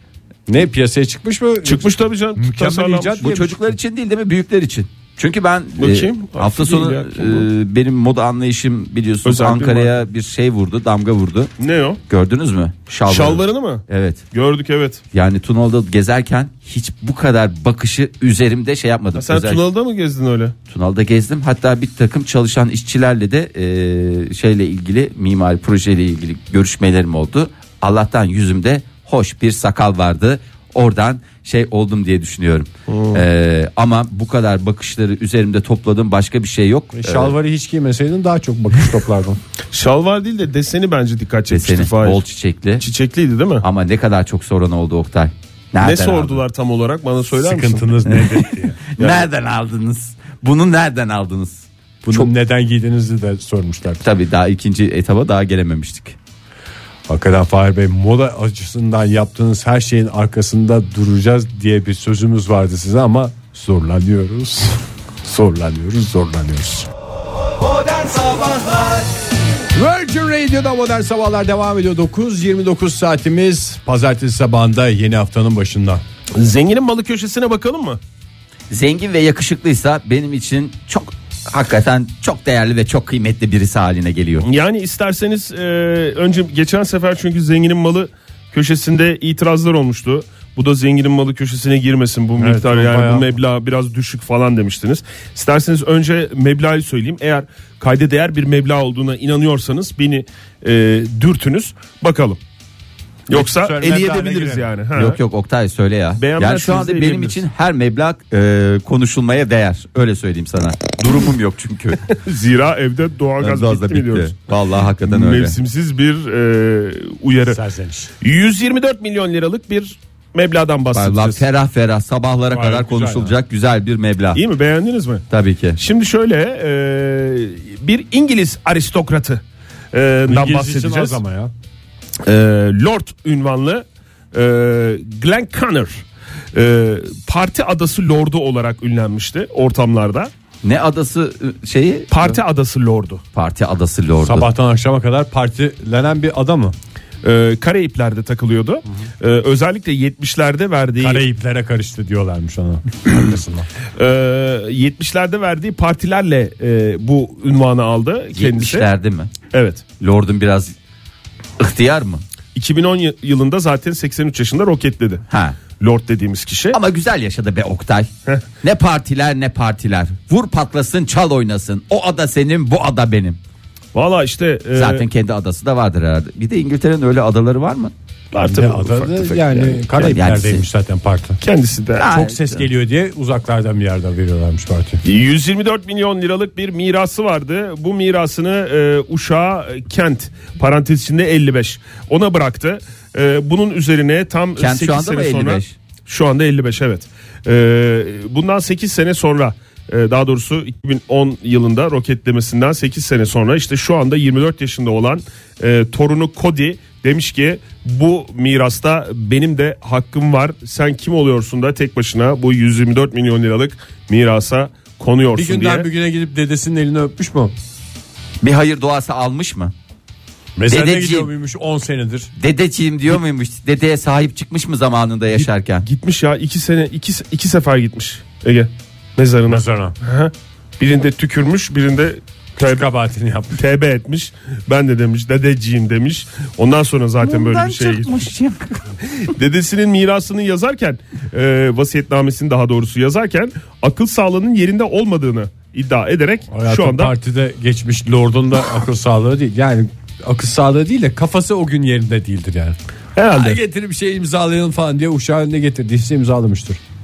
Ne piyasaya çıkmış mı? Çıkmış tabii canım. Mükemmel Tasarlanmış. icat. Bu çocuklar için değil değil mi? Büyükler için. Çünkü ben Bu e, kim? hafta Alfi değil sonu ya, kim e, benim moda anlayışım biliyorsunuz Özel bir Ankara'ya bir şey vurdu, damga vurdu. Ne o? Gördünüz mü? Şalvarı. Şalvarını mı? Evet. Gördük evet. Yani Tunalı'da gezerken hiç bu kadar bakışı üzerimde şey yapmadım. Sen Özel- Tunalı'da mı gezdin öyle? Tunal'da gezdim. Hatta bir takım çalışan işçilerle de e, şeyle ilgili mimari projeyle ilgili görüşmelerim oldu. Allah'tan yüzümde hoş bir sakal vardı. Oradan şey oldum diye düşünüyorum. E, ama bu kadar bakışları üzerimde topladım. Başka bir şey yok. E, Şalvarı hiç giymeseydin daha çok bakış toplardın. Şalvar değil de deseni bence dikkat E, çekmişti. deseni, Fahir. bol çiçekli. Çiçekliydi değil mi? Ama ne kadar çok sorun oldu Oktay. Nereden ne sordular tam olarak bana söyler misin? Sıkıntınız nedir diye. aldın? Nereden aldınız? Bunu nereden aldınız? Bunun neden giydiğinizi de sormuşlar. Tabii daha ikinci etaba daha gelememiştik. Hakikaten Fahir Bey moda açısından yaptığınız her şeyin arkasında duracağız diye bir sözümüz vardı size ama zorlanıyoruz. zorlanıyoruz, zorlanıyoruz. Modern Sabahlar Virgin Radio'da modern sabahlar devam ediyor. 9.29 saatimiz pazartesi sabahında yeni haftanın başında. Zenginin balı köşesine bakalım mı? zengin ve yakışıklıysa benim için çok hakikaten çok değerli ve çok kıymetli birisi haline geliyor. Yani isterseniz e, önce geçen sefer çünkü zenginin malı köşesinde itirazlar olmuştu. Bu da zenginin malı köşesine girmesin bu Evet, miktar bu yani bayağı- bu meblağ biraz düşük falan demiştiniz. İsterseniz önce meblağı söyleyeyim. Eğer kayda değer bir meblağ olduğuna inanıyorsanız beni e, dürtünüz bakalım. Yoksa Söylemez hale eleyebiliriz girelim. yani. Ha. Yok yok Oktay söyle ya. Beğenmezseniz yani şu anda de benim eleyebiliriz. için her meblağ e, konuşulmaya değer. Öyle söyleyeyim sana. Durumum yok çünkü. Zira evde doğalgaz Az da bitti mi diyoruz. Vallahi hakikaten öyle. Mevsimsiz bir e, uyarı. Serseniş. 124 milyon liralık bir meblağdan Vallahi bahsedeceğiz. ferah ferah sabahlara Vay, kadar güzel konuşulacak güzel bir meblağ. İyi mi beğendiniz mi? Tabii ki. Şimdi şöyle e, bir İngiliz aristokratı e, dan bahsedeceğiz. ama ya. E, Lord ünvanlı e, Glenn Connor e, parti adası lordu olarak ünlenmişti ortamlarda. Ne adası e, şeyi? Parti adası lordu. Parti adası lordu. Sabahtan akşama kadar partilenen bir adam mı? E, Karayipler'de takılıyordu. E, özellikle 70'lerde verdiği Karayiplere karıştı diyorlarmış ona. arkasından. e, 70'lerde verdiği partilerle e, bu ünvanı aldı kendisi. 70'lerde mi? Evet. Lordun biraz ihtiyar mı? 2010 yılında zaten 83 yaşında roketledi. Ha. Lord dediğimiz kişi. Ama güzel yaşadı be Oktay. ne partiler ne partiler. Vur patlasın çal oynasın. O ada senin bu ada benim. Valla işte Ee, e, Zaten kendi adası da vardır herhalde. Bir de İngiltere'nin öyle adaları var mı? var tabii Ne ufak adadı tefek yani, yani- Karayiplerdeymiş zaten parti. Kendisi de. Ha. Çok ses geliyor diye uzaklardan bir yerden veriyorlarmış parti. 124 milyon liralık bir mirası vardı. Bu mirasını e, uşağı e, Kent parantez içinde 55 ona bıraktı. E, bunun üzerine tam Kent şu 8 anda sene mı sonra 55? şu anda 55 evet. E, bundan 8 sene sonra e, daha doğrusu 2010 yılında roketlemesinden 8 sene sonra işte şu anda 24 yaşında olan e, torunu Cody demiş ki bu mirasta benim de hakkım var. Sen kim oluyorsun da tek başına bu 124 milyon liralık mirasa konuyorsun Bir günden diye. bir güne gidip dedesinin elini öpmüş mü? Bir hayır duası almış mı? Mezarına Dedeciğim. gidiyor muymuş 10 senedir? Dedeciğim diyor muymuş? Dedeye sahip çıkmış mı zamanında yaşarken? Gitmiş ya iki sene iki, iki sefer gitmiş Ege mezarına. Mezarına. Hı. birinde tükürmüş birinde Küçük kabahatini yapmış. TB etmiş. Ben de demiş dedeciğim demiş. Ondan sonra zaten böyle bir şeye gitmiş. Dedesinin mirasını yazarken e, vasiyetnamesini daha doğrusu yazarken akıl sağlığının yerinde olmadığını iddia ederek Hayatım şu anda partide geçmiş lordun da akıl sağlığı değil. Yani akıl sağlığı değil de kafası o gün yerinde değildir yani. herhalde Hadi getirip şey imzalayalım falan diye uşağı önüne getirdiyse imzalamıştır.